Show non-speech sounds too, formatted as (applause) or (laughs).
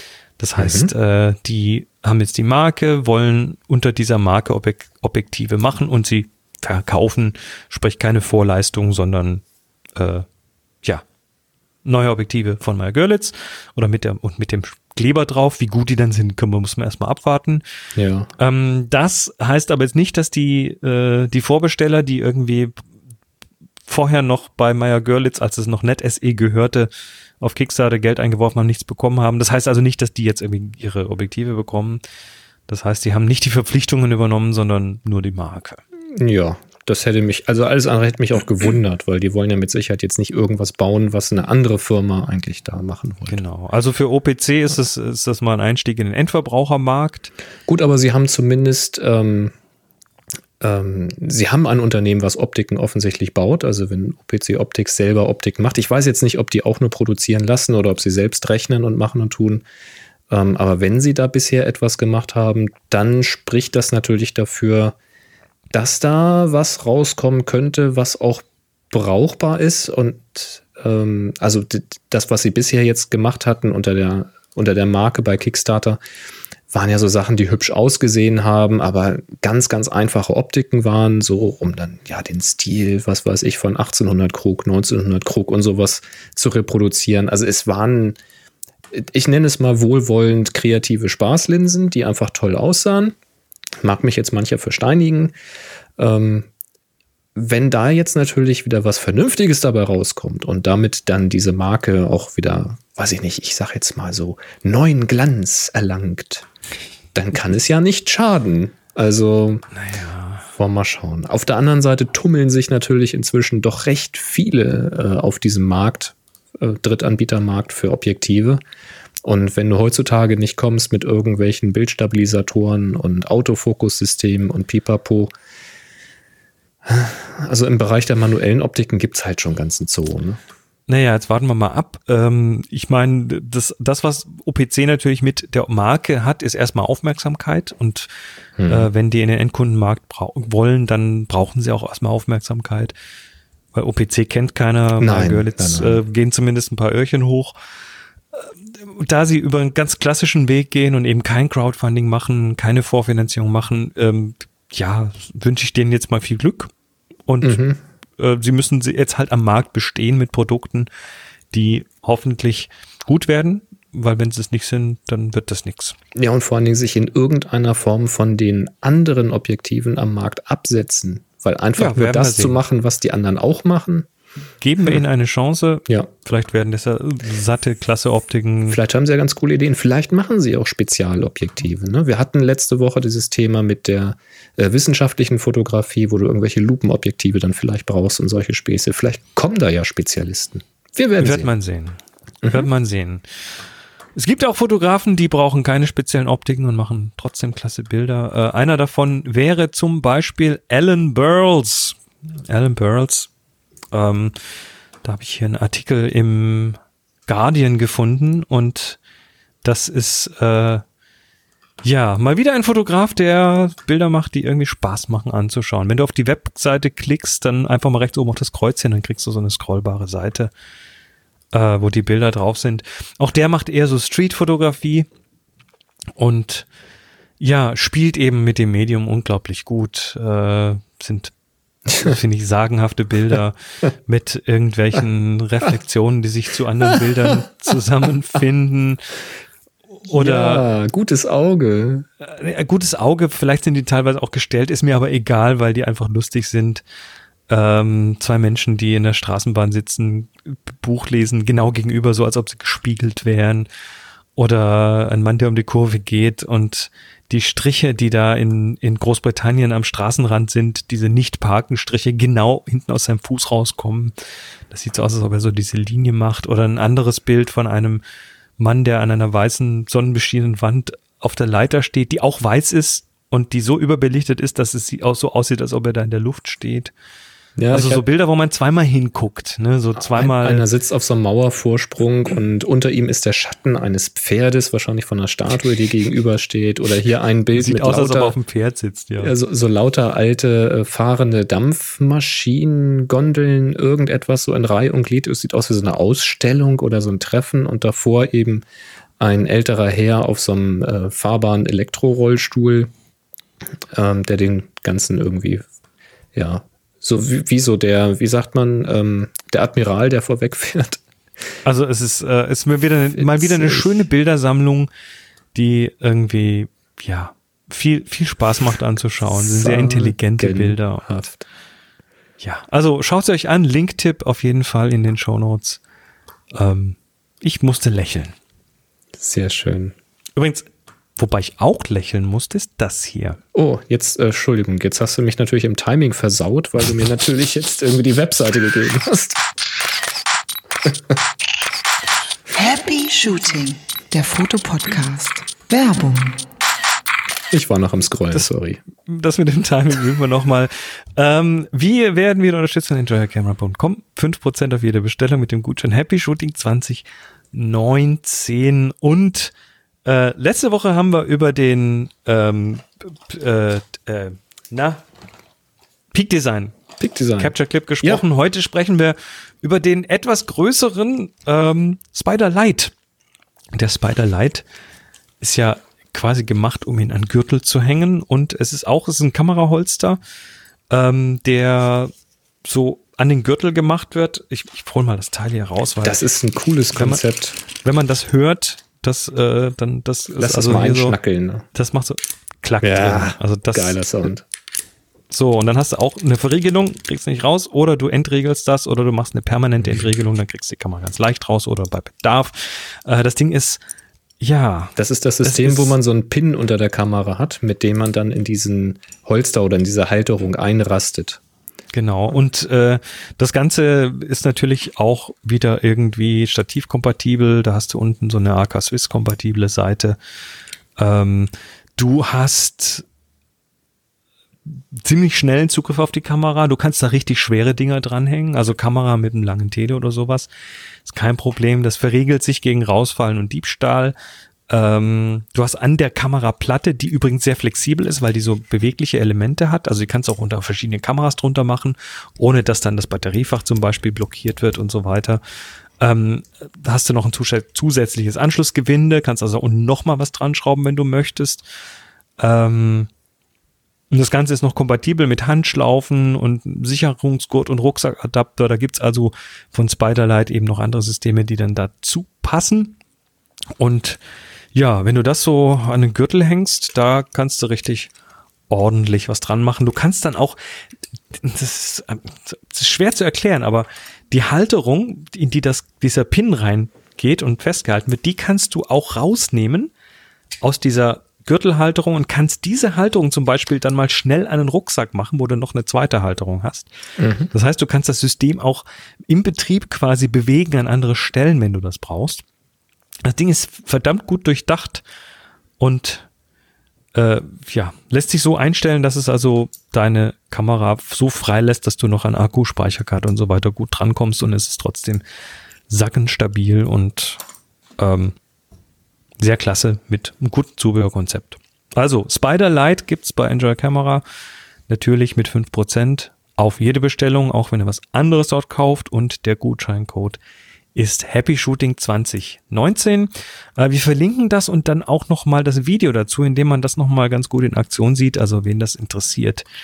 Das heißt, äh, die haben jetzt die Marke, wollen unter dieser Marke Objek Objektive machen und sie verkaufen, sprich keine Vorleistung, sondern äh, ja, neue Objektive von Meyer Görlitz oder mit der und mit dem Kleber drauf. Wie gut die dann sind, können wir, muss man erstmal abwarten. Ja. Ähm, das heißt aber jetzt nicht, dass die, äh, die Vorbesteller, die irgendwie vorher noch bei Meyer Görlitz, als es noch Net SE gehörte, auf Kickstarter Geld eingeworfen haben, nichts bekommen haben. Das heißt also nicht, dass die jetzt irgendwie ihre Objektive bekommen. Das heißt, die haben nicht die Verpflichtungen übernommen, sondern nur die Marke. Ja, das hätte mich, also alles andere hätte mich auch gewundert, weil die wollen ja mit Sicherheit jetzt nicht irgendwas bauen, was eine andere Firma eigentlich da machen wollte. Genau. Also für OPC ist es, ist das mal ein Einstieg in den Endverbrauchermarkt. Gut, aber sie haben zumindest, ähm, ähm, sie haben ein Unternehmen, was Optiken offensichtlich baut. Also wenn OPC Optics selber Optiken macht. Ich weiß jetzt nicht, ob die auch nur produzieren lassen oder ob sie selbst rechnen und machen und tun. Ähm, aber wenn sie da bisher etwas gemacht haben, dann spricht das natürlich dafür, dass da was rauskommen könnte, was auch brauchbar ist und ähm, also das, was sie bisher jetzt gemacht hatten unter der unter der Marke bei Kickstarter waren ja so Sachen, die hübsch ausgesehen haben, aber ganz, ganz einfache Optiken waren, so um dann ja den Stil, was weiß ich, von 1800 Krug, 1900 Krug und sowas zu reproduzieren. Also es waren, ich nenne es mal wohlwollend kreative Spaßlinsen, die einfach toll aussahen. Mag mich jetzt mancher versteinigen. Ähm, wenn da jetzt natürlich wieder was Vernünftiges dabei rauskommt und damit dann diese Marke auch wieder, weiß ich nicht, ich sag jetzt mal so, neuen Glanz erlangt, dann kann es ja nicht schaden. Also, naja. wollen wir mal schauen. Auf der anderen Seite tummeln sich natürlich inzwischen doch recht viele äh, auf diesem Markt, äh, Drittanbietermarkt für Objektive. Und wenn du heutzutage nicht kommst mit irgendwelchen Bildstabilisatoren und Autofokussystemen und Pipapo, also im Bereich der manuellen Optiken gibt es halt schon ganzen Zoo. Ne? Naja, jetzt warten wir mal ab. Ähm, ich meine, das, das, was OPC natürlich mit der Marke hat, ist erstmal Aufmerksamkeit. Und hm. äh, wenn die in den Endkundenmarkt wollen, dann brauchen sie auch erstmal Aufmerksamkeit. Weil OPC kennt keiner, nein, Görlitz äh, gehen zumindest ein paar Öhrchen hoch. Da sie über einen ganz klassischen Weg gehen und eben kein Crowdfunding machen, keine Vorfinanzierung machen, ähm, ja, wünsche ich denen jetzt mal viel Glück. Und mhm. äh, sie müssen jetzt halt am Markt bestehen mit Produkten, die hoffentlich gut werden, weil wenn sie es nicht sind, dann wird das nichts. Ja, und vor allen Dingen sich in irgendeiner Form von den anderen Objektiven am Markt absetzen. Weil einfach ja, nur das zu machen, was die anderen auch machen, Geben wir ihnen (laughs) eine Chance. Ja. Vielleicht werden das ja satte, klasse Optiken. Vielleicht haben sie ja ganz coole Ideen. Vielleicht machen sie auch Spezialobjektive. Ne? Wir hatten letzte Woche dieses Thema mit der äh, wissenschaftlichen Fotografie, wo du irgendwelche Lupenobjektive dann vielleicht brauchst und solche Späße. Vielleicht kommen da ja Spezialisten. Wir werden Wird sehen. man sehen. Mhm. Wird man sehen. Es gibt auch Fotografen, die brauchen keine speziellen Optiken und machen trotzdem klasse Bilder. Äh, einer davon wäre zum Beispiel Alan Burles. Alan Burles ähm, da habe ich hier einen Artikel im Guardian gefunden und das ist äh, ja mal wieder ein Fotograf, der Bilder macht, die irgendwie Spaß machen anzuschauen. Wenn du auf die Webseite klickst, dann einfach mal rechts oben auf das Kreuzchen, dann kriegst du so eine scrollbare Seite, äh, wo die Bilder drauf sind. Auch der macht eher so Street-Fotografie und ja, spielt eben mit dem Medium unglaublich gut. Äh, sind (laughs) finde ich, sagenhafte Bilder mit irgendwelchen Reflexionen, die sich zu anderen Bildern zusammenfinden. Oder ja, gutes Auge. Äh, gutes Auge, vielleicht sind die teilweise auch gestellt, ist mir aber egal, weil die einfach lustig sind. Ähm, zwei Menschen, die in der Straßenbahn sitzen, Buch lesen, genau gegenüber, so als ob sie gespiegelt wären. Oder ein Mann, der um die Kurve geht und die Striche, die da in, in Großbritannien am Straßenrand sind, diese Nicht-Parken-Striche genau hinten aus seinem Fuß rauskommen. Das sieht so aus, als ob er so diese Linie macht. Oder ein anderes Bild von einem Mann, der an einer weißen, sonnenbeschienenen Wand auf der Leiter steht, die auch weiß ist und die so überbelichtet ist, dass es auch so aussieht, als ob er da in der Luft steht. Ja, also so Bilder, wo man zweimal hinguckt, ne? So zweimal. Einer sitzt auf so einem Mauervorsprung und unter ihm ist der Schatten eines Pferdes, wahrscheinlich von einer Statue, die gegenübersteht. Oder hier ein (laughs) Bild Sieht mit aus, lauter, als ob er auf dem Pferd sitzt, ja. ja so, so lauter alte äh, fahrende Dampfmaschinen, Gondeln, irgendetwas so in Reihe und Glied. Es sieht aus wie so eine Ausstellung oder so ein Treffen und davor eben ein älterer Herr auf so einem äh, fahrbaren Elektrorollstuhl, ähm, der den ganzen irgendwie ja, so wie, wie so der, wie sagt man, ähm, der Admiral, der vorwegfährt. Also es ist, äh, ist mir wieder mal wieder eine schöne Bildersammlung, die irgendwie, ja, viel, viel Spaß macht anzuschauen. Sind sehr intelligente Bilder. ja, also schaut es euch an. Linktipp auf jeden Fall in den Show Notes. Ähm, ich musste lächeln. Sehr schön. Übrigens, Wobei ich auch lächeln musste, ist das hier. Oh, jetzt, äh, Entschuldigung, jetzt hast du mich natürlich im Timing versaut, weil du mir natürlich jetzt irgendwie die Webseite gegeben hast. Happy Shooting, der Fotopodcast. Werbung. Ich war noch am Scrollen, das, sorry. Das mit dem Timing üben wir nochmal. Ähm, wie werden wir unterstützen? Enjoyercamera.com. 5% auf jede Bestellung mit dem Gutschein Happy Shooting 2019 und äh, letzte Woche haben wir über den ähm, äh, äh, na Peak Design, Peak Design. Capture Clip gesprochen. Ja. Heute sprechen wir über den etwas größeren ähm, Spider Light. der Spider Light ist ja quasi gemacht, um ihn an Gürtel zu hängen. Und es ist auch, es ist ein Kameraholster, ähm, der so an den Gürtel gemacht wird. Ich, ich hole mal das Teil hier raus, weil Das ist ein cooles wenn man- Konzept. wenn man das hört, das äh, dann das ist Lass also es mal so, einschnackeln. Ne? das macht so klack Ja, drin. Also das Geiler Sound. so und dann hast du auch eine Verriegelung, kriegst du nicht raus oder du entregelst das oder du machst eine permanente Entregelung, dann kriegst du die Kamera ganz leicht raus oder bei Bedarf. Äh, das Ding ist ja, Das ist das System, ist- wo man so einen Pin unter der Kamera hat, mit dem man dann in diesen Holster oder in diese Halterung einrastet. Genau. Und äh, das Ganze ist natürlich auch wieder irgendwie stativkompatibel. Da hast du unten so eine AK Swiss kompatible Seite. Ähm, du hast ziemlich schnellen Zugriff auf die Kamera. Du kannst da richtig schwere Dinger dranhängen. Also Kamera mit einem langen Tele oder sowas. Ist kein Problem. Das verriegelt sich gegen Rausfallen und Diebstahl. Ähm, du hast an der Kameraplatte, die übrigens sehr flexibel ist, weil die so bewegliche Elemente hat. Also die kannst du auch unter verschiedene Kameras drunter machen, ohne dass dann das Batteriefach zum Beispiel blockiert wird und so weiter. Ähm, hast du noch ein zus- zusätzliches Anschlussgewinde, kannst also unten noch mal was dran schrauben, wenn du möchtest. Ähm, und das Ganze ist noch kompatibel mit Handschlaufen und Sicherungsgurt und Rucksackadapter. Da gibt's also von Spiderlight eben noch andere Systeme, die dann dazu passen. Und ja, wenn du das so an den Gürtel hängst, da kannst du richtig ordentlich was dran machen. Du kannst dann auch, das ist, das ist schwer zu erklären, aber die Halterung, in die das, dieser Pin reingeht und festgehalten wird, die kannst du auch rausnehmen aus dieser Gürtelhalterung und kannst diese Halterung zum Beispiel dann mal schnell an einen Rucksack machen, wo du noch eine zweite Halterung hast. Das heißt, du kannst das System auch im Betrieb quasi bewegen an andere Stellen, wenn du das brauchst. Das Ding ist verdammt gut durchdacht und äh, ja, lässt sich so einstellen, dass es also deine Kamera so frei lässt, dass du noch an Akku, Speicherkarte und so weiter gut drankommst und es ist trotzdem sackenstabil und ähm, sehr klasse mit einem guten Zubehörkonzept. Also, Spider Light gibt's bei Enjoy Camera natürlich mit 5% auf jede Bestellung, auch wenn ihr was anderes dort kauft und der Gutscheincode ist Happy Shooting 2019. Äh, wir verlinken das und dann auch nochmal das Video dazu, in dem man das nochmal ganz gut in Aktion sieht. Also wen das interessiert,